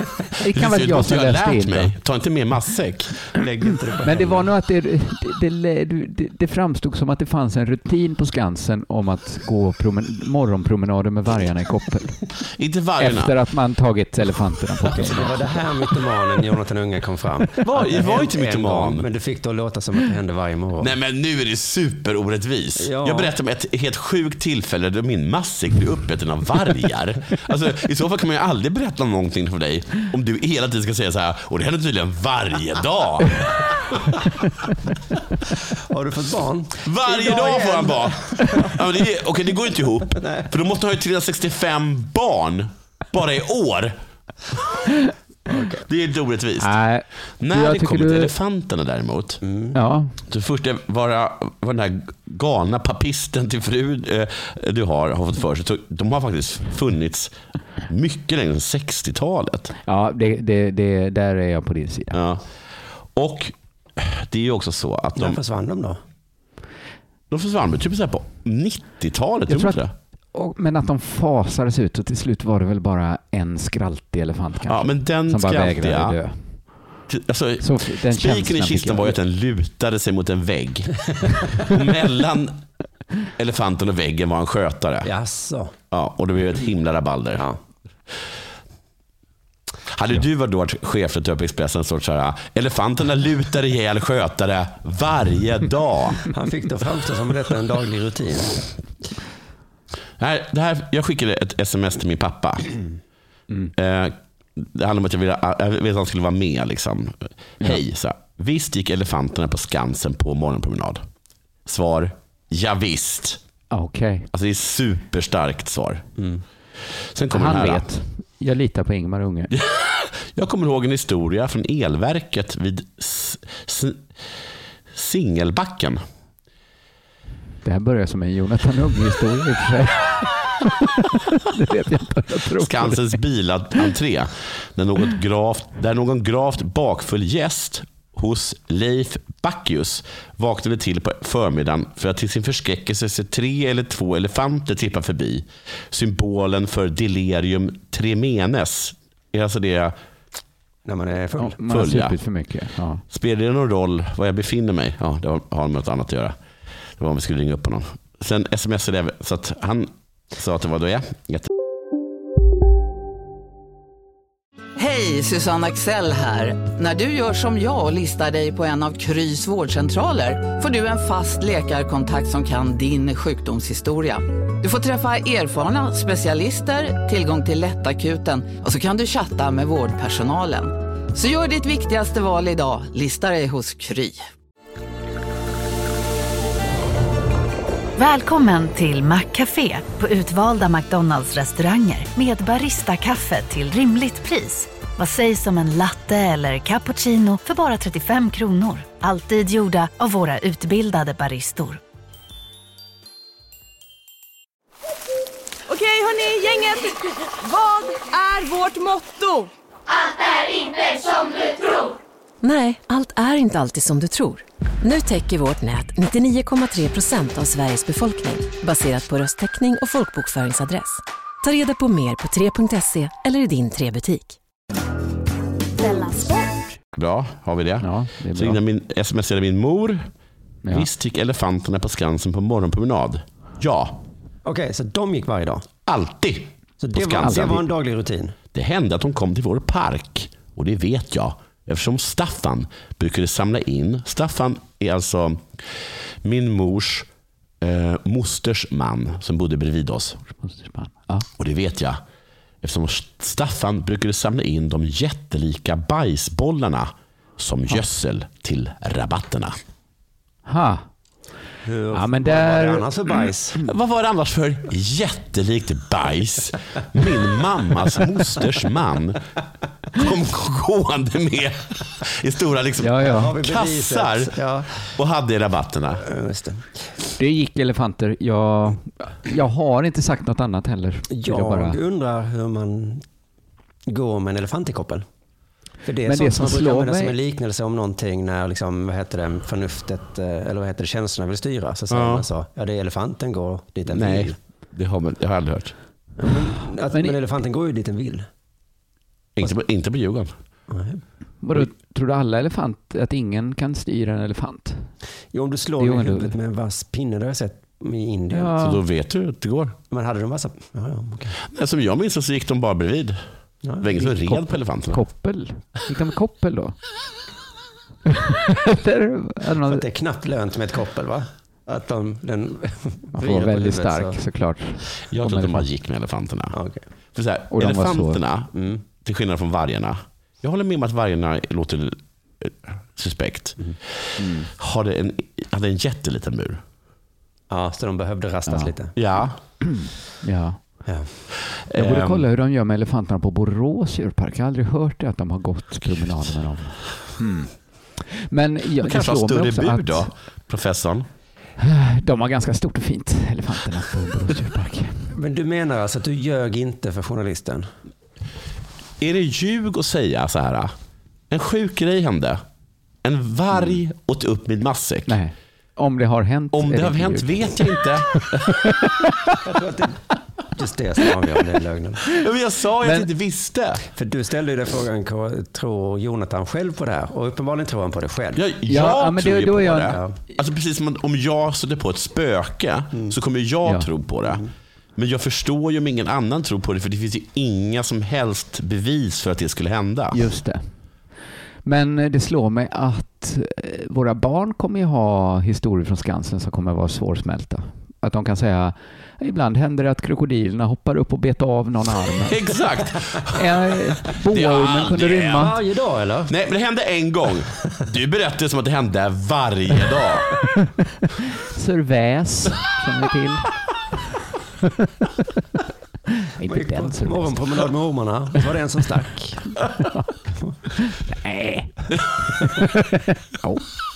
Det kan Precis, vara det jag måste som ha läste lärt in det. mig. Ta inte med matsäck. Lägg inte det på Men det var henne. nog att det, det, det, det, det framstod som att det fanns en rutin på Skansen om att gå promen, morgonpromenader med vargarna i koppel. Inte vargarna. Efter att man tagit elefanterna på Så det kvällen. var det här mytomanen Jonathan Unge kom fram. Var- Att det var hände inte en mytoman. gång, Men du fick det att låta som att det hände varje morgon. Nej men nu är det superorättvis. Ja. Jag berättar om ett helt sjukt tillfälle då min matsäck blir uppäten av vargar. Alltså, I så fall kan man ju aldrig berätta någonting för dig om du hela tiden ska säga så här, och det händer tydligen varje dag. Har du fått barn? Varje Idag dag får igen. han barn. Ja, men det, är- okej, det går ju inte ihop. För då måste han ha 365 barn bara i år. Det är inte orättvist. Nej. Du, När jag det tycker kommer till du- Mm. elefanterna däremot. Ja. Så först är- var, eh, var den här galna papisten till fru eh, du har, har fått för sig. Så de har faktiskt funnits mycket längre än 60-talet. Ja, det, det, det, där är jag på din sida. Ja. Och det är ju också så att När de, försvann de då? de försvann väl typ så här på 90-talet. Jag tror gjorde de inte det? Och, men att de fasades ut och till slut var det väl bara en skraltig elefant kanske. Ja, men den som bara skraltiga. vägrade dö. Alltså, Så den Spiken i känslan fick jag. kistan var ju att den lutade sig mot en vägg. Och mellan elefanten och väggen var en skötare. Ja. Jaså? och det blev ett himla rabalder. Hade du varit då varit chef för Töp Expressen så så här, elefanterna lutar ihjäl skötare varje dag. Han fick det att framstå som detta en daglig rutin. Det här, det här, jag skickade ett sms till min pappa. Mm. Eh, det handlade om att jag ville, äh, jag ville att han skulle vara med. Liksom. Hej, så här, visst gick elefanterna på Skansen på morgonpromenad? Svar, ja visst. Ah, Okej. Alltså det är superstarkt svar. Sen kommer den Mm. Han här. vet. Jag litar på Ingmar Unge. Jag kommer ihåg en historia från elverket vid S- S- Singelbacken. Det här börjar som en Jonathan Unge-historia i och för sig. det vet jag inte om jag tror. Skansens bilentré. Där, något gravt, där någon gravt bakfull gäst hos Leif Bacchius vaknade till på förmiddagen för att till sin förskräckelse se tre eller två elefanter trippa förbi. Symbolen för delirium tremenes. Alltså det När man är full. Ja, Man har Följa. supit för mycket. Ja. Spelar det någon roll var jag befinner mig? Ja, det har- har med något annat att göra. Det var om vi skulle ringa upp honom. Sen smsade jag, så att han sa att det var då jag. Jätte- Hej, Susanne Axel här. När du gör som jag och listar dig på en av Krys vårdcentraler får du en fast läkarkontakt som kan din sjukdomshistoria. Du får träffa erfarna specialister, tillgång till lättakuten och så kan du chatta med vårdpersonalen. Så gör ditt viktigaste val idag, listar dig hos Kry. Välkommen till Maccafé på utvalda McDonalds restauranger med Baristakaffe till rimligt pris. Vad sägs om en latte eller cappuccino för bara 35 kronor? Alltid gjorda av våra utbildade baristor. Okej hörni, gänget! Vad är vårt motto? Nej, allt är inte alltid som du tror. Nu täcker vårt nät 99,3 procent av Sveriges befolkning baserat på röstteckning och folkbokföringsadress. Ta reda på mer på 3.se eller i din 3-butik. Bra, har vi det. Ja, det är Så bra. innan min, smsade min mor. Ja. Visst gick elefanterna på Skansen på morgonpromenad? Ja, Okej, så de gick varje dag. alltid Så på det var, det Skansen. var en daglig rutin. Det hände att de kom till vår park och det vet jag eftersom Staffan brukade samla in. Staffan är alltså min mors eh, mosters man som bodde bredvid oss. Ja. Och det vet jag eftersom Staffan brukade samla in de jättelika bajsbollarna som gödsel till rabatterna. Ha. Ja, men Vad är det där... annars för bajs? Vad var det annars för jättelikt bajs min mammas mosters man kom gående med i stora liksom Ja, Har ja. vi beviset? kassar Ja, och hade i rabatterna. just det. Det gick elefanter. Jag, jag har inte sagt något annat heller. Vill Jag jag bara... undrar hur man går med en elefant i koppel. För det är Men sånt det som man som brukar slår använda som mig- en liknelse om någonting när liksom, vad heter det, förnuftet, eh, eller vad heter det, känslorna vill styra. Så säger Ja. man så. Ja, det är elefanten går dit den Nej, vill. det har, man, det har jag aldrig hört. Att, men, Men- elefanten går ju dit den vill. Inte på, inte på Djurgården. Nej. Vadå, tror du alla elefant, att ingen kan styra en elefant? Jo, om du slår Det är i ändå- huvudet med en vass pinne, det har jag sett i Indien. Så Ja. då vet du att det går. Men hade de vassa... Ja, ja, okej. Nej, Som jag minns så gick de bara bredvid. Ja. Det var ingen som red på elefanterna. Koppel? Gick de med koppel då? Eller, är det För någon- att det är knappt lönt med ett koppel va? Att de, den Man får vara väldigt stark såklart. Jag Om tror att de elefant- bara gick med elefanterna. För så här, Och de var så- elefanterna, Mm. till skillnad från vargarna. Jag håller med om att vargarna låter eh, suspekt. Mm. Hade, en, hade en jätteliten mur. Ja, så de behövde rastas lite. Ja. Ja. Jag borde Ehm. kolla hur de gör med elefanterna på Borås djurpark. Jag har aldrig hört det, att de har gått promenader med dem. Men jag, Hmm. De det kanske har slår mig större också bur att- då, professorn. De har ganska stort och fint, elefanterna på Borås djurpark. Men du menar alltså att du ljög inte för journalisten? Är det ljug att säga så här? En sjuk grej hände. En varg åt upp min matsäck. Mm. Nej. Om det har hänt. Om är det har inte hänt ljug. vet jag inte. Just det som avgör om det är lögnen. Ja, men jag sa ju att Men- jag inte visste. För du ställde ju den frågan, K- tror Jonathan själv på det här? Och uppenbarligen tror han på det själv. Jag, Ja, ja, jag men tror det- ju då på är jag- det. Alltså precis som att om jag sätter på ett spöke så kommer jag Mm. Ja. tro på det. Men jag förstår ju om ingen annan tror på det för det finns ju inga som helst bevis för att det skulle hända. Just det. Men eh, det slår mig att eh, våra barn kommer ju ha historier från Skansen som kommer vara svårsmälta. Att de kan säga, ibland händer det att krokodilerna hoppar upp och bet av någon arm. Exakt. Eh, Boaormen kunde aldrig rymma. Varje dag eller? Nej, men det hände en gång. Du berättade som att det hände varje dag. Surväs känner vi till. Jag Inte gick den på Surväs. morgonpromenad med ormarna. Det var det en som stack. Nej. Jo.